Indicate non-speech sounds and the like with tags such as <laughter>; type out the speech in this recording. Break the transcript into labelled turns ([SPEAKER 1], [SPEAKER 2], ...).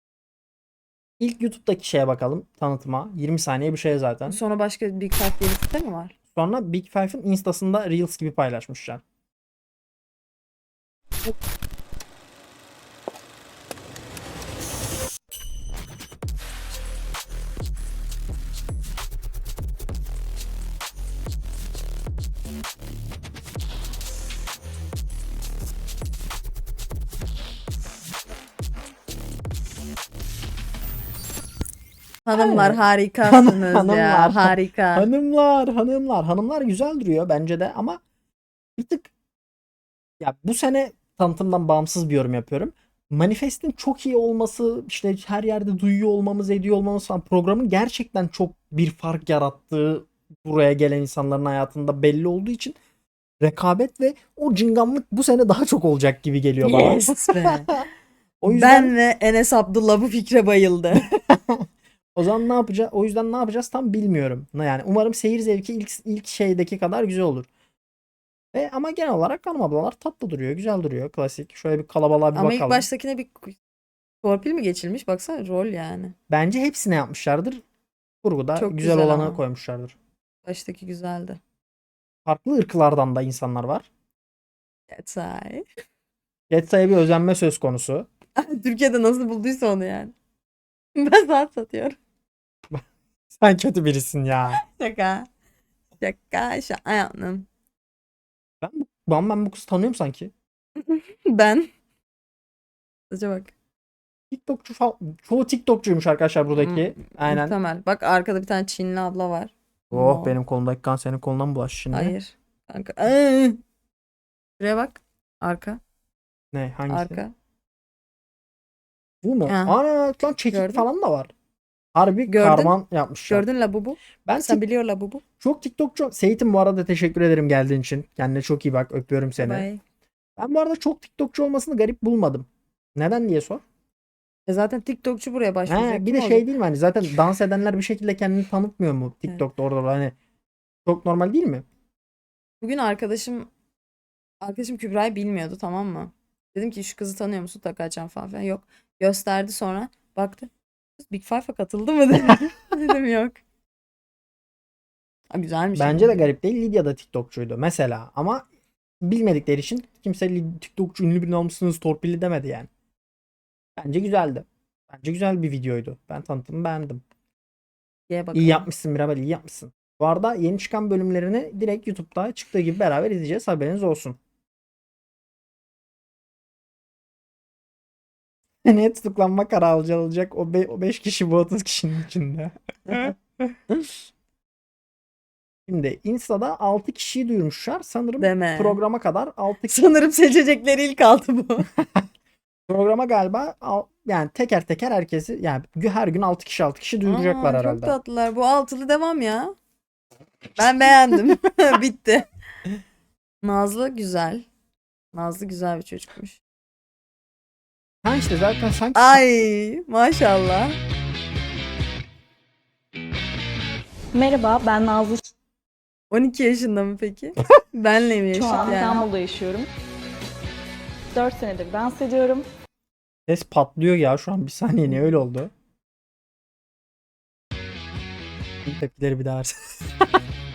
[SPEAKER 1] İlk YouTube'daki şeye bakalım tanıtıma. 20 saniye bir şey zaten.
[SPEAKER 2] Sonra başka Big Five diye bir site mi var?
[SPEAKER 1] Sonra Big Five'ın Instas'ında Reels gibi paylaşmışlar.
[SPEAKER 2] Hanımlar
[SPEAKER 1] Evet.
[SPEAKER 2] harikasınız ya.
[SPEAKER 1] Hanımlar.
[SPEAKER 2] Harika.
[SPEAKER 1] Hanımlar, hanımlar, hanımlar güzel duruyor bence de ama bir tık ya bu sene tanıtımdan bağımsız bir yorum yapıyorum. Manifest'in çok iyi olması, işte her yerde duyuyor olmamız, ediyor olmamız falan programın gerçekten çok bir fark yarattığı buraya gelen insanların hayatında belli olduğu için rekabet ve o cinganlık bu sene daha çok olacak gibi geliyor bana.
[SPEAKER 2] Yes be. <laughs>
[SPEAKER 1] O yüzden
[SPEAKER 2] Ben ve Enes Abdullah bu fikre bayıldı. <laughs>
[SPEAKER 1] O zaman ne yapacağız? O yüzden ne yapacağız tam bilmiyorum. Yani umarım seyir zevki ilk ilk şeydeki kadar güzel olur. Ve ama genel olarak hanım ablalar tatlı duruyor, güzel duruyor, klasik. Şöyle bir kalabalığa bir
[SPEAKER 2] Ama ilk
[SPEAKER 1] bakalım.
[SPEAKER 2] baştakine bir torpil mi geçilmiş? Baksana rol yani.
[SPEAKER 1] Bence hepsine yapmışlardır. Kurguda
[SPEAKER 2] Çok
[SPEAKER 1] güzel,
[SPEAKER 2] güzel
[SPEAKER 1] olanı
[SPEAKER 2] ama.
[SPEAKER 1] koymuşlardır.
[SPEAKER 2] Baştaki güzeldi.
[SPEAKER 1] Farklı ırklardan da insanlar var.
[SPEAKER 2] I.
[SPEAKER 1] Getsa'ya bir özenme söz konusu. <laughs>
[SPEAKER 2] Türkiye'de nasıl bulduysa onu yani. <laughs> Ben saat satıyorum.
[SPEAKER 1] Sen kötü birisin ya.
[SPEAKER 2] Şaka. Şaka şaka yaptım.
[SPEAKER 1] Ben, bu- ben, ben bu kızı tanıyorum sanki. <laughs>
[SPEAKER 2] Ben. Sadece bak.
[SPEAKER 1] TikTokçu falan. Çoğu TikTokçuymuş arkadaşlar buradaki.
[SPEAKER 2] Hmm,
[SPEAKER 1] Aynen.
[SPEAKER 2] Muhtemel. Bak arkada bir tane Çinli abla var.
[SPEAKER 1] Oh
[SPEAKER 2] Oo.
[SPEAKER 1] benim kolumdaki kan senin kolundan bulaş şimdi.
[SPEAKER 2] Hayır. Kanka. Ay! Şuraya bak. Arka.
[SPEAKER 1] Ne hangisi?
[SPEAKER 2] Arka.
[SPEAKER 1] Bu mu?
[SPEAKER 2] Ha.
[SPEAKER 1] Ana lan çekik
[SPEAKER 2] Gördün.
[SPEAKER 1] falan da var. Harbi
[SPEAKER 2] Gördün.
[SPEAKER 1] karman yapmışlar.
[SPEAKER 2] Gördün Labubu?
[SPEAKER 1] Ben
[SPEAKER 2] Sen biliyor Labubu.
[SPEAKER 1] çok TikTokçu. Seyit'im bu arada teşekkür ederim geldiğin için. Kendine çok iyi bak. Öpüyorum seni.
[SPEAKER 2] Bye.
[SPEAKER 1] Ben bu arada çok TikTokçu olmasını garip bulmadım. Neden diye sor.
[SPEAKER 2] E zaten TikTokçu buraya
[SPEAKER 1] He,
[SPEAKER 2] başlayacak.
[SPEAKER 1] bir
[SPEAKER 2] Kim
[SPEAKER 1] de
[SPEAKER 2] olacak?
[SPEAKER 1] şey değil mi hani zaten dans edenler bir şekilde kendini tanıtmıyor mu TikTok'ta orada hani çok normal değil mi?
[SPEAKER 2] Bugün arkadaşım arkadaşım Kübra'yı bilmiyordu tamam mı? Dedim ki şu kızı tanıyor musun? Takacan falan filan. Yok. Gösterdi sonra. Baktı. Big Five'a katıldı mı <laughs> dedi. Dedim yok. Ha, güzelmiş.
[SPEAKER 1] Bence de garip değil. Lidya da TikTokçuydu mesela ama bilmedikleri için kimse "Lid- TikTokçu ünlü birini almışsınız torpilli demedi yani. Bence güzeldi. Bence güzel bir videoydu. Ben tanıtımı beğendim.
[SPEAKER 2] Bakalım.
[SPEAKER 1] İyi yapmışsın Mirabel iyi yapmışsın. Bu arada yeni çıkan bölümlerini direkt YouTube'da çıktığı gibi beraber izleyeceğiz. Haberiniz olsun. Seneye tutuklanma kararı alacak o 5 kişi bu 30 kişinin içinde. <laughs> Şimdi Insta'da 6 kişiyi duyurmuşlar. Sanırım
[SPEAKER 2] Deme.
[SPEAKER 1] programa kadar 6 kişi
[SPEAKER 2] Sanırım seçecekleri ilk altı bu. <laughs>
[SPEAKER 1] programa galiba al- yani teker teker herkesi yani her gün 6 kişi 6 kişi duyuracaklar
[SPEAKER 2] Aa,
[SPEAKER 1] herhalde.
[SPEAKER 2] Çok tatlılar. Bu altılı devam ya. Ben beğendim. <laughs> Bitti. Nazlı güzel. Nazlı güzel bir çocukmuş.
[SPEAKER 1] Ha işte zaten sanki
[SPEAKER 2] Ay maşallah.
[SPEAKER 3] Merhaba, ben Nazlı.
[SPEAKER 2] 12 yaşında mı peki? <laughs> Benle mi yaşıt
[SPEAKER 3] Şu an
[SPEAKER 2] yani?
[SPEAKER 3] İstanbul'da yaşıyorum. 4 senedir dans ediyorum.
[SPEAKER 1] Ses patlıyor ya şu an bir saniye ne öyle oldu? Bir tepkileri bir daha versin. <laughs>